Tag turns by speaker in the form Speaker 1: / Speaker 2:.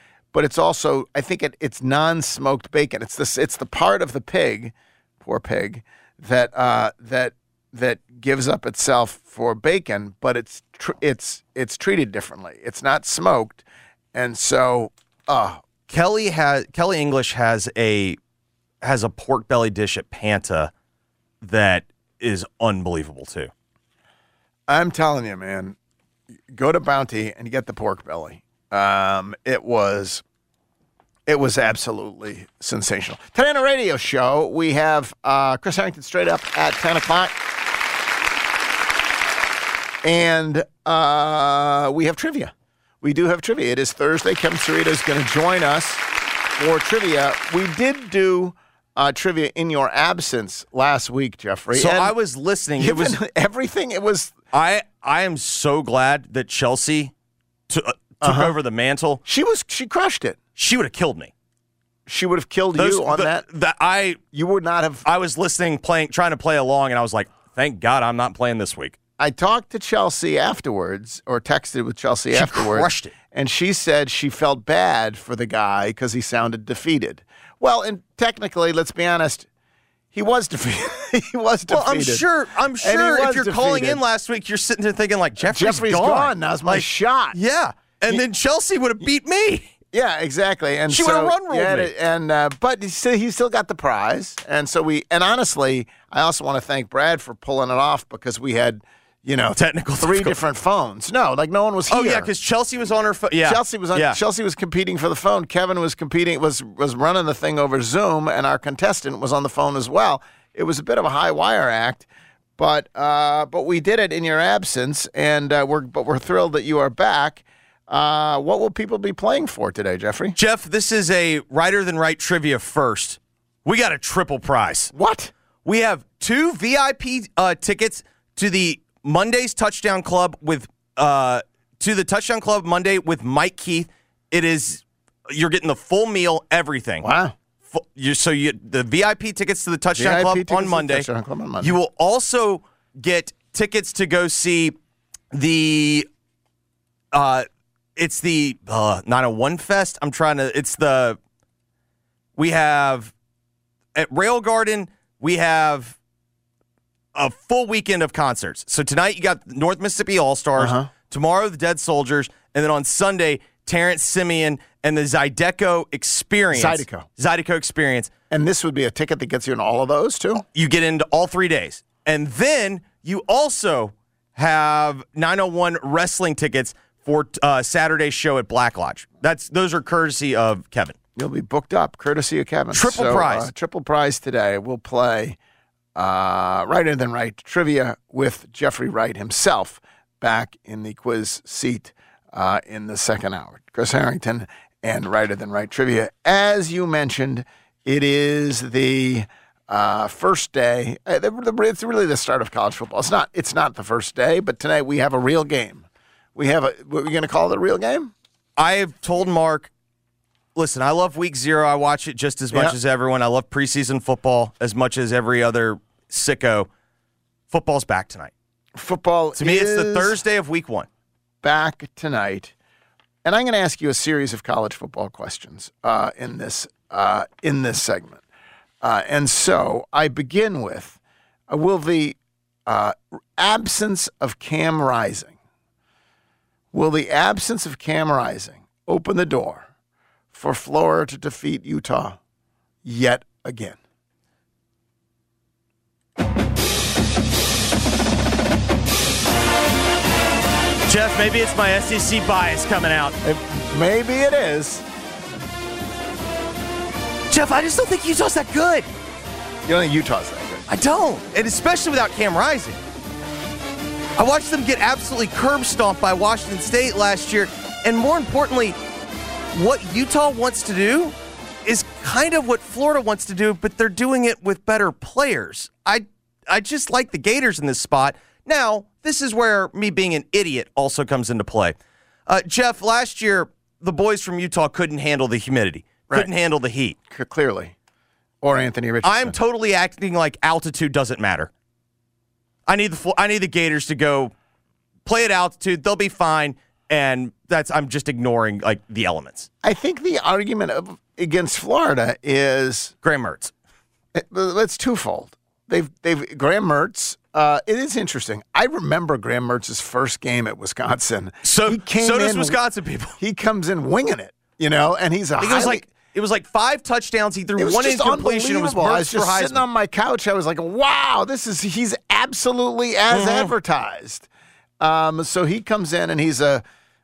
Speaker 1: but it's also I think it, it's non-smoked bacon. It's this. It's the part of the pig, poor pig, that uh, that that gives up itself for bacon, but it's tr- it's it's treated differently. It's not smoked, and so uh,
Speaker 2: Kelly has Kelly English has a has a pork belly dish at Panta that is unbelievable too.
Speaker 1: I'm telling you, man, go to Bounty and get the pork belly. Um, it was, it was absolutely sensational. Today on a radio show, we have uh, Chris Herrington straight up at 10 o'clock. And uh, we have trivia. We do have trivia. It is Thursday. Kevin Cerrito is going to join us for trivia. We did do uh, trivia in your absence last week, Jeffrey.
Speaker 2: So
Speaker 1: and
Speaker 2: I was listening. It was
Speaker 1: everything. It was
Speaker 2: I I am so glad that Chelsea t- took uh-huh. over the mantle.
Speaker 1: She was she crushed it.
Speaker 2: She would have killed me.
Speaker 1: She would have killed
Speaker 2: Those-
Speaker 1: you on
Speaker 2: the-
Speaker 1: that.
Speaker 2: That I
Speaker 1: You would not have.
Speaker 2: I was listening, playing, trying to play along, and I was like, "Thank God I'm not playing this week."
Speaker 1: I talked to Chelsea afterwards, or texted with Chelsea
Speaker 2: She
Speaker 1: afterwards.
Speaker 2: crushed it.
Speaker 1: And she said she felt bad for the guy because he sounded defeated. Well, and technically, let's be honest, he was defeated. he was defeated.
Speaker 2: Well, I'm sure. I'm sure if you're calling in last week, you're sitting there thinking like Jeffrey's,
Speaker 1: Jeffrey's gone. Now's my shot.
Speaker 2: Yeah, and then Chelsea would have beat me.
Speaker 1: Yeah, exactly. And
Speaker 2: She
Speaker 1: so,
Speaker 2: would've run ruled
Speaker 1: yeah,
Speaker 2: me.
Speaker 1: And uh, but he still, he still got the prize. And so we. And honestly, I also want to thank Brad for pulling it off because we had, you know,
Speaker 2: Technical
Speaker 1: three
Speaker 2: difficulty.
Speaker 1: different phones. No, like no one was here.
Speaker 2: Oh yeah, because Chelsea was on her phone. Yeah,
Speaker 1: Chelsea was on,
Speaker 2: Yeah.
Speaker 1: Chelsea was competing for the phone. Kevin was competing was was running the thing over Zoom, and our contestant was on the phone as well. It was a bit of a high wire act, but uh, but we did it in your absence, and uh, we're but we're thrilled that you are back. Uh, what will people be playing for today, Jeffrey?
Speaker 2: Jeff, this is a Righter Than Right trivia first. We got a triple prize.
Speaker 1: What?
Speaker 2: We have two VIP uh, tickets to the Monday's Touchdown Club with uh, to the Touchdown Club Monday with Mike Keith. It is you're getting the full meal, everything.
Speaker 1: Wow.
Speaker 2: You, so you the VIP tickets to the Touchdown Club on Monday.
Speaker 1: Touchdown Club on Monday.
Speaker 2: You will also get tickets to go see the uh it's the uh not a one fest. I'm trying to it's the we have at Rail Garden, we have a full weekend of concerts. So tonight you got North Mississippi All Stars,
Speaker 1: Uh-huh.
Speaker 2: tomorrow the Dead Soldiers, and then on Sunday, Terrance Simien and the Zydeco Experience.
Speaker 1: Zydeco.
Speaker 2: Zydeco Experience.
Speaker 1: And this would be a ticket that gets you in all of those too.
Speaker 2: You get into all three days. And then you also have 901 wrestling tickets for uh, Saturday's show at Black Lodge. That's those are courtesy of Kevin.
Speaker 1: You'll be booked up, courtesy of Kevin.
Speaker 2: Triple
Speaker 1: So,
Speaker 2: prize.
Speaker 1: uh, triple prize today. We'll play uh, Righter Than Right trivia with Jeffrey Wright himself back in the quiz seat uh, in the second hour. Chris Herrington and Righter Than Right trivia. As you mentioned, it is the uh, first day. uh, It's really the start of college football. It's not. It's not the first day, but tonight we have a real game. We have a. What are we going to call it? A real game?
Speaker 2: I've told Mark, listen, I love week zero. I watch it just as much
Speaker 1: Yeah.
Speaker 2: as everyone. I love preseason football as much as every other sicko. Football's back tonight.
Speaker 1: Football.
Speaker 2: To me, it's the Thursday of week one.
Speaker 1: back tonight, and I'm going to ask you a series of college football questions uh, in this uh, in this segment. Uh, and so I begin with: uh, Will the uh, absence of Cam Rising, will the absence of Cam Rising open the door for Florida to defeat Utah yet again?
Speaker 2: Jeff, maybe it's my SEC bias coming out.
Speaker 1: If- maybe it is.
Speaker 2: Jeff, I just don't think Utah's that good.
Speaker 1: You don't think Utah's that good?
Speaker 2: I don't, and especially without Cam Rising. I watched them get absolutely curb stomped by Washington State last year, and more importantly, what Utah wants to do is kind of what Florida wants to do, but they're doing it with better players. I I just like the Gators in this spot. Now, this is where me being an idiot also comes into play. Uh, Jeff, last year the boys from Utah couldn't handle the humidity, couldn't handle the heat.
Speaker 1: C- clearly, or Anthony Richardson.
Speaker 2: I'm totally acting like altitude doesn't matter. I need the I need the Gators to go play at altitude. They'll be fine, and that's I'm just ignoring like the elements.
Speaker 1: I think the argument of, against Florida is
Speaker 2: Graham Mertz.
Speaker 1: it's twofold. They've they've Graham Mertz. Uh, it is interesting. I remember Graham Mertz's first game at Wisconsin.
Speaker 2: So
Speaker 1: he came
Speaker 2: so does
Speaker 1: in-
Speaker 2: Wisconsin people.
Speaker 1: He comes in winging it, you know, and he's a
Speaker 2: it was
Speaker 1: highly-
Speaker 2: like it was like five touchdowns. He threw one incompletion. It was.
Speaker 1: I was just sitting on my couch. I was like, "Wow, this is he's absolutely as
Speaker 2: Mm-hmm.
Speaker 1: advertised." Um, so he comes in and he's a